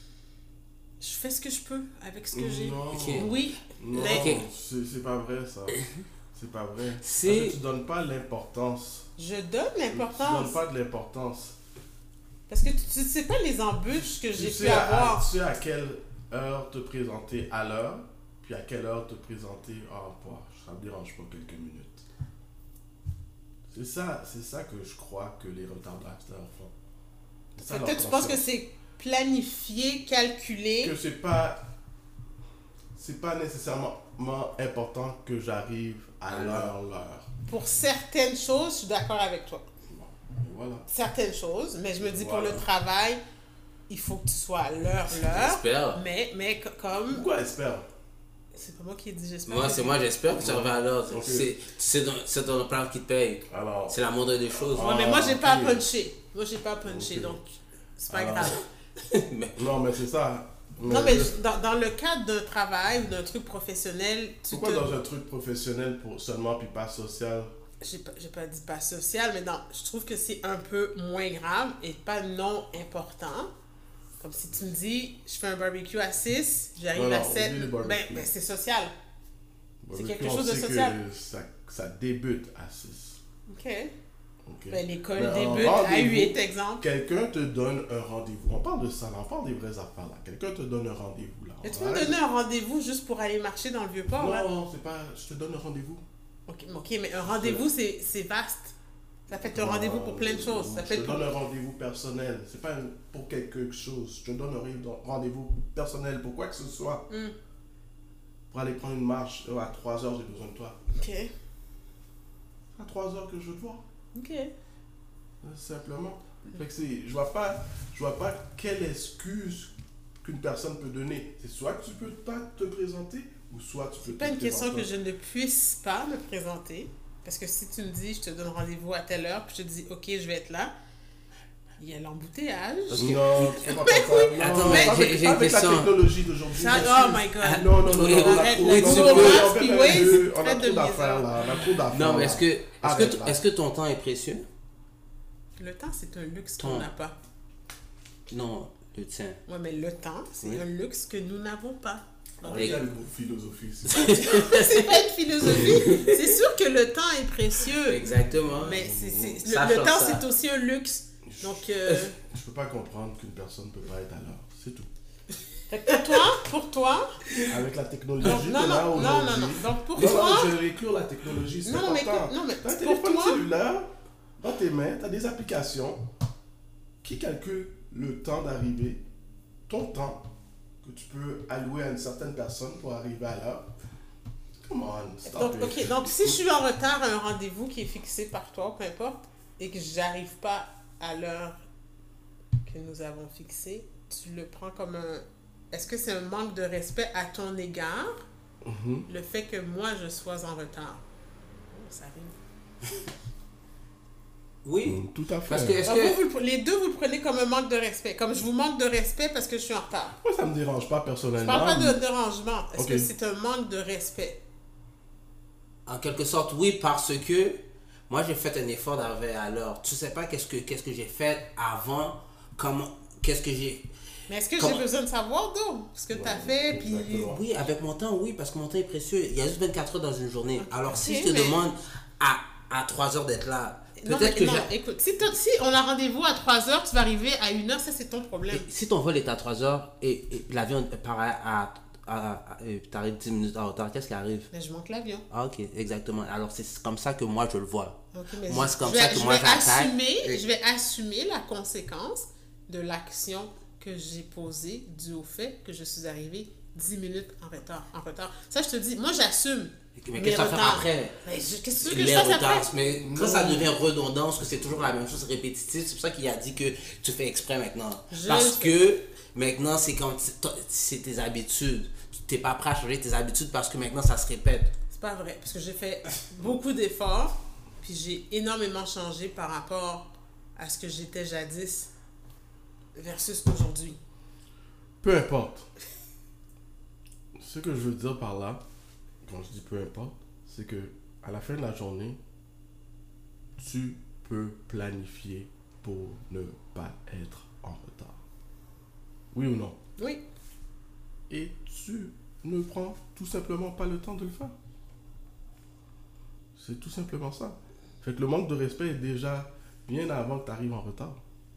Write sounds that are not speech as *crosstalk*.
je fais ce que je peux avec ce que j'ai. Non. Ok. Oui, Non, Mais- c'est c'est pas vrai *laughs* ça. C'est pas vrai. Parce C'est- que tu donnes pas l'importance. je donne Tu donnes l'importance. pas de l'importance. Parce que tu tu sais pas les embûches que Tu j'ai sais, pu à, avoir. tu sais à quelle heure te présenter à l'heure, puis à quelle heure te présenter Ah, bah, ça me dérange pas quelques minutes. C'est ça, c'est ça que je crois que les retardateurs font. C'est ça Fait que leur Toi, tu penses que concept. c'est planifié, calculé. que c'est pas c'est pas nécessairement important que j'arrive à l'heure l'heure. Pour certaines choses, je suis d'accord avec toi. Bon, et voilà. Certaines choses, mais je me dis Voilà. pour le travail, il faut que tu sois à l'heure, l'heure. J'espère. Mais, mais co- comme. Pourquoi espère C'est pas moi qui ai dit j'espère. Moi, c'est moi, j'espère que tu Ouais. reviens à l'heure. Ok. C'est c'est ton- c'est ton employeur qui te paye. Alors, C'est la moindre des choses. Ah. Ouais, mais moi, j'ai pas à Ok. puncher. Moi, j'ai pas à puncher, Ok. donc c'est pas Alors. grave. Mais- non mais c'est ça. non, mais je- je- dans, dans le cadre d'un travail ou d'un truc professionnel, tu pourquoi te- dans un truc professionnel pour seulement puis pas social j'ai pas, j'ai pas dit pas social, mais non, je trouve que c'est un peu moins grave et pas non important. Comme si tu me dis, je fais un barbecue à 6, j'arrive Non, à non, oublie le 7, barbecue. ben, ben, c'est social. C'est Vu quelque qu'on chose de sait que social. Ça, ça débute à 6. OK. ok? Ben, l'école Ben, un débute à rendez-vous. 8, exemple. Quelqu'un te donne un rendez-vous. On parle de ça, là, on parle des vraies affaires là. Quelqu'un te donne un rendez-vous là. Mais tu On peux me arrête. donner un rendez-vous juste pour aller marcher dans le vieux port, là. Non, non, c'est pas. Je te donne un rendez-vous. OK, mais ok, mais un rendez-vous, c'est c'est vaste. Ça fait un rendez-vous pour plein de choses. Ça Je fait te pour... donne un rendez-vous personnel. C'est pas une- pour quelque chose. Je te donne un rendez- rendez-vous personnel pour quoi que ce soit. Hmm. Pour aller prendre une marche. Euh, à 3 heures, j'ai besoin de toi. OK. À 3 heures que je veux te voir. OK. euh, Simplement. Fait que c'est- je vois pas, je vois pas quelle excuse qu'une personne peut donner. C'est soit que tu peux pas te présenter, ou soit tu peux C'est pas une te question que présenter. je ne puisse pas me présenter. Parce que si tu me dis, je te donne rendez-vous à telle heure, puis je te dis, OK, je vais être là, il y a l'embouteillage. Parce que- Non, tu peux pas faire ça. Non, Attends, mais avec, j'ai- j'ai une avec la question. technologie d'aujourd'hui. Ça- merci. oh Ah, my God. Non, non, non, Oui, non, on a arrête, trop oui, tu non, peux. non, Arrête, on fait tu pas peux. deux, on a Arrête de trop d'affaires niaiser. là, on a trop d'affaires. Non, mais là. est-ce que, est Arrête, que, là. est que ton temps est précieux Le temps, c'est un luxe qu'on Ton- n'a pas. Non, le tien. Ouais, mais le temps, c'est Oui. un luxe que nous n'avons pas. On Donc, a le mot philosophie. c'est- *laughs* c'est pas une philosophie. C'est sûr que le temps est précieux. Exactement. Mais c'est- c'est- Ça le, le change temps, ça. c'est aussi un luxe. Donc, euh, Je peux pas comprendre qu'une personne peut pas être à l'heure, c'est tout. fait que pour toi, pour toi, Avec la technologie donc, qu'on non, a non, aujourd'hui. non, non, non. Donc, pour Non, non, toi, je vais inclure la technologie, c'est non, non, mais, important. écoute, non, mais T'as un pour téléphone toi, cellulaire, dans tes mains, t'as des applications qui calculent le temps d'arrivée, ton temps que tu peux allouer à une certaine personne pour arriver à l'heure. Come on, stop Donc, it. ok, donc si je suis en retard à un rendez-vous qui est fixé par toi, peu importe, et que j'arrive pas à l'heure que nous avons fixée, tu le prends comme un... Est-ce que c'est un manque de respect à ton égard, Mhm. le fait que moi, je sois en retard? Oh, ça arrive. Oui. Mm, Tout à fait. Parce que est-ce Alors, Ah, vous, que. vous le pre- les deux, vous le prenez comme un manque de respect. Comme je vous manque de respect parce que je suis en retard. Moi, ça me dérange pas Je personnellement. parle pas de dérangement. Est-ce Ok. que c'est un manque de respect? En quelque sorte, oui, parce que moi, j'ai fait un effort d'arriver à l'heure. Tu sais pas qu'est-ce que, qu'est-ce que j'ai fait avant, comment, qu'est-ce que j'ai. Mais est-ce que j'ai Comment- besoin de savoir, donc, ce que tu as fait, puis... exactement. Oui, avec mon temps, oui, parce que mon temps est précieux. Il y a juste 24 heures dans une journée. Alors, si Ok, je te mais- demande à, à 3 heures d'être là, Non, peut-être mais- que non, j'ai- écoute, si, t'as- si on a rendez-vous à 3h, tu vas arriver à 1h, ça c'est ton problème. Si ton vol est à 3 heures et, et l'avion part à. à, à- à- et t'arrives 10 minutes en retard, qu'est-ce qui arrive Mais je manque l'avion. Ah, ok, exactement. Alors, c'est comme ça que moi, je le vois. Ok, mais Moi, je- c'est comme je ça vais- que moi, je vais j'attaque. assumer, Et- Je vais assumer la conséquence de l'action que j'ai posée dû au fait que je suis arrivée 10 minutes en retard, en retard. Ça, je te dis, moi, j'assume. Mais mes qu'est-ce que ça fait retards. après Mais je- Qu'est-ce que tu veux que je les fasse retards, après? Mmh. mais Non. ça, ça devient redondant, parce que c'est toujours la même chose répétitive. C'est pour ça qu'il a dit que tu fais exprès maintenant. Je parce fais. que maintenant, c'est quand t- t- c'est tes habitudes. Tu t'es pas prêt à changer tes habitudes parce que maintenant, ça se répète. C'est pas vrai, parce que j'ai fait beaucoup d'efforts, puis j'ai énormément changé par rapport à ce que j'étais jadis versus aujourd'hui. Peu importe. Ce que je veux dire par là, quand je dis peu importe, c'est que à la fin de la journée, tu peux planifier pour ne pas être en retard. Oui ou non Oui, Et tu ne prends tout simplement pas le temps de le faire. C'est tout simplement ça. Fait que le manque de respect est déjà bien avant que tu arrives en retard.